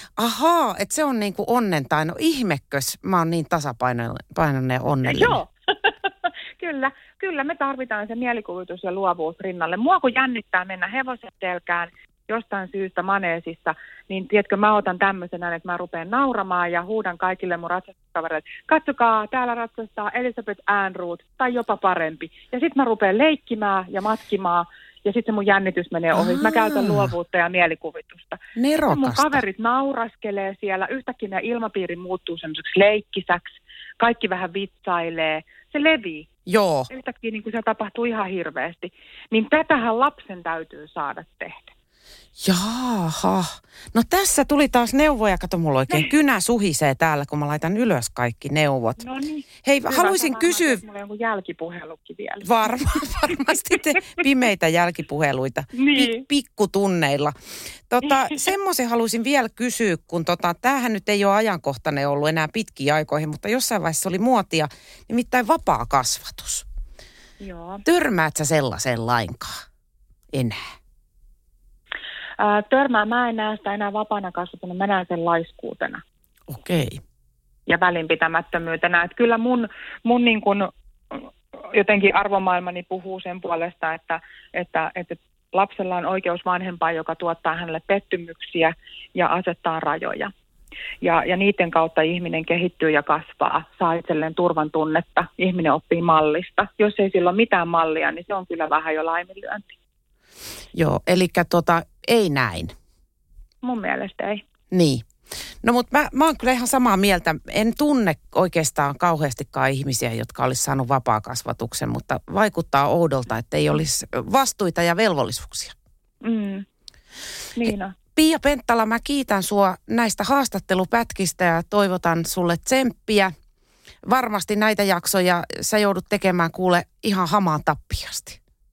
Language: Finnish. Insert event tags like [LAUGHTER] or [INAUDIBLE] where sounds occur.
ahaa, että se on niin kuin onnen tai no ihmekös, mä oon niin tasapainoinen ja onnellinen. Joo, [LAUGHS] kyllä, kyllä me tarvitaan se mielikuvitus ja luovuus rinnalle. Mua kun jännittää mennä hevosen selkään jostain syystä maneesissa, niin tiedätkö, mä otan tämmöisenä, että mä rupean nauramaan ja huudan kaikille mun ratsastuskavereille, katsokaa, täällä ratsastaa Elisabeth Äänruut tai jopa parempi. Ja sitten mä rupean leikkimään ja matkimaan ja sitten mun jännitys menee ohi. Aa. Mä käytän luovuutta ja mielikuvitusta. Nerokasta. Mun kaverit nauraskelee siellä, yhtäkkiä ne ilmapiiri muuttuu semmoiseksi leikkisäksi, kaikki vähän vitsailee, se levii. Joo. Yhtäkkiä niin kuin se tapahtuu ihan hirveästi. Niin tätähän lapsen täytyy saada tehdä. Jaaha. No tässä tuli taas neuvoja. Kato, mulla oikein ne. kynä suhisee täällä, kun mä laitan ylös kaikki neuvot. No niin. Hei, Hyvä haluaisin kysyä... Mulla on jälkipuhelukin vielä. Varma, [LAUGHS] varmasti te pimeitä jälkipuheluita. Niin. pikkutunneilla. Tota, semmoisen haluaisin vielä kysyä, kun tota, tämähän nyt ei ole ajankohtainen ollut enää pitkiä aikoihin, mutta jossain vaiheessa oli muotia, nimittäin vapaa kasvatus. Joo. Törmäät sä sellaisen lainkaan? Enää. Ää, törmää, mä en näe sitä enää vapaana kasvatuna, mä näen sen laiskuutena. Okei. Okay. Ja välinpitämättömyytenä. Että kyllä mun, mun niin kun, jotenkin arvomaailmani puhuu sen puolesta, että, että, että lapsella on oikeus vanhempaan, joka tuottaa hänelle pettymyksiä ja asettaa rajoja. Ja, ja niiden kautta ihminen kehittyy ja kasvaa, saa itselleen turvan tunnetta, ihminen oppii mallista. Jos ei sillä ole mitään mallia, niin se on kyllä vähän jo laiminlyönti. Joo, eli tota, ei näin. Mun mielestä ei. Niin. No mutta mä, mä oon kyllä ihan samaa mieltä. En tunne oikeastaan kauheastikaan ihmisiä, jotka olisi saanut vapaa-kasvatuksen, mutta vaikuttaa oudolta, että ei olisi vastuita ja velvollisuuksia. Mm. Niin on. Pia Penttala, mä kiitän sua näistä haastattelupätkistä ja toivotan sulle tsemppiä. Varmasti näitä jaksoja sä joudut tekemään kuule ihan hamaan tappiasti.